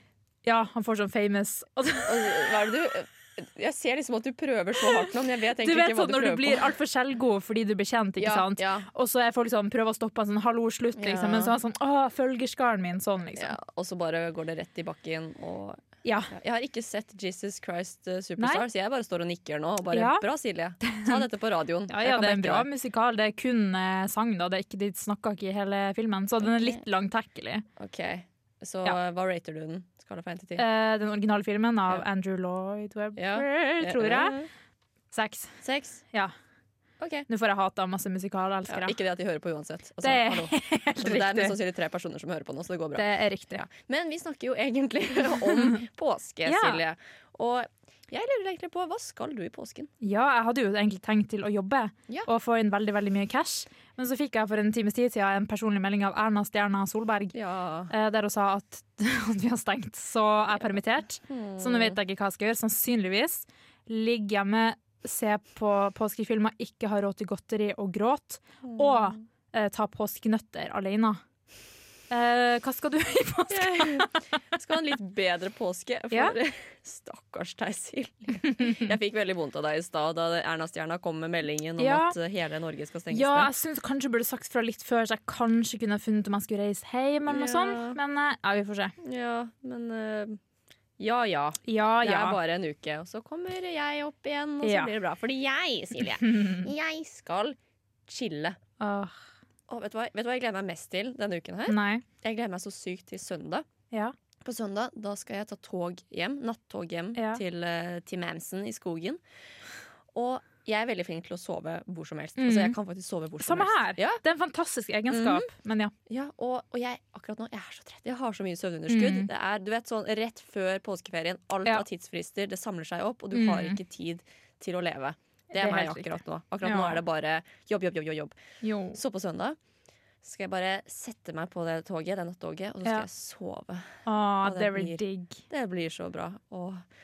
Ja, han får sånn famous at, Og, hva er det du Jeg ser liksom at du prøver så hardt nå, men jeg vet Du egentlig vet ikke hva sånn du når prøver du blir altfor selvgod fordi du blir kjent, ikke Ja, sant? ja. Og så er folk sånn, prøver å stoppe han sånn 'hallo, slutt', Ja. liksom. Men så er han sånn 'å, følgerskaren min', sånn, på. Ja, liksom. og så bare går det rett i bakken, og Ja. Ja, Jeg har ikke sett Jesus Christ eh, Superstar, Nei. så jeg bare står og nikker nå. Og bare, Ja. Bra, Silje. Ta dette på radioen. Ja, Jeg ja, kan det er en backe bra deg. musikal. Det er kun eh, sang, da. Det er ikke, de snakka ikke i hele filmen, så den er litt langtekkelig. Ok, Så Ja. eh, hva rater du den? Skala fra 1 til 10? Eh, den originale filmen av Ja. Andrew Lloyd Webber, Ja. tror jeg. Seks. Eh, Seks? Ja. Ok. Nå får jeg hate av masse Ja, musikalelskere. ikke det at de hører på uansett. Altså, det er hallo. helt Altså, det er mest riktig. sannsynlig tre personer som hører på nå, så det går bra. Det er riktig. Ja. Men vi snakker jo egentlig om påske, Ja. Silje. Og jeg lurer egentlig på hva skal du i påsken? Ja, jeg hadde jo egentlig tenkt til å jobbe Ja. og få inn veldig veldig mye cash, men så fikk jeg for en times tid siden en personlig melding av Erna Stjerna Solberg. Ja. eh, Der hun sa at, at vi har stengt, så jeg er permittert. Hmm. Så nå vet jeg ikke hva jeg skal gjøre. Sannsynligvis ligger hjemme, ser på påskefilmer, ikke har råd til godteri og gråt. Hmm. Og eh, ta påskenøtter alene. Eh, hva skal du i påske? Skal ha en litt bedre påske. For Ja. stakkars deg, Silje. Jeg fikk veldig vondt av deg i stad da Erna Stjerna kom med meldingen om Ja. at eh, hele Norge skal stenges Ja, ned. jeg synes kanskje jeg burde sagt fra litt før, så jeg kanskje kunne ha funnet om jeg skulle reise hjem eller noe Ja. sånt. Men eh, ja, vi får se. Ja, men eh, Ja ja. Ja, Det ja. er bare en uke, og så kommer jeg opp igjen, og så Ja. blir det bra. Fordi jeg, Silje, jeg skal chille. Åh, Og vet du, hva, vet du hva jeg gleder meg mest til denne uken her? nei. Jeg gleder meg så sykt til søndag. Ja. På søndag da skal jeg ta tog hjem, nattog hjem Ja. til, eh, til Mamsen i skogen. Og jeg er veldig flink til å sove hvor som helst. Mhm. Altså, jeg kan faktisk sove hvor som Samme helst. her. Ja, Det er en fantastisk egenskap. Mhm. Men ja. ja, og, og jeg akkurat nå jeg er så trett. Jeg har så mye søvnunderskudd. Mhm. Det er du vet, sånn rett før påskeferien. Alt Ja. av tidsfrister. Det samler seg opp, og du Mhm. har ikke tid til å leve. Det er, Det er meg helt akkurat nå. Akkurat nå Ja. er det bare jobb, jobb, jobb. jobb, jobb. Jo. Så på søndag skal jeg bare sette meg på det toget, det nattoget, og så skal Ja. jeg sove. Åh, det det blir blir- digg. Det blir så bra. Og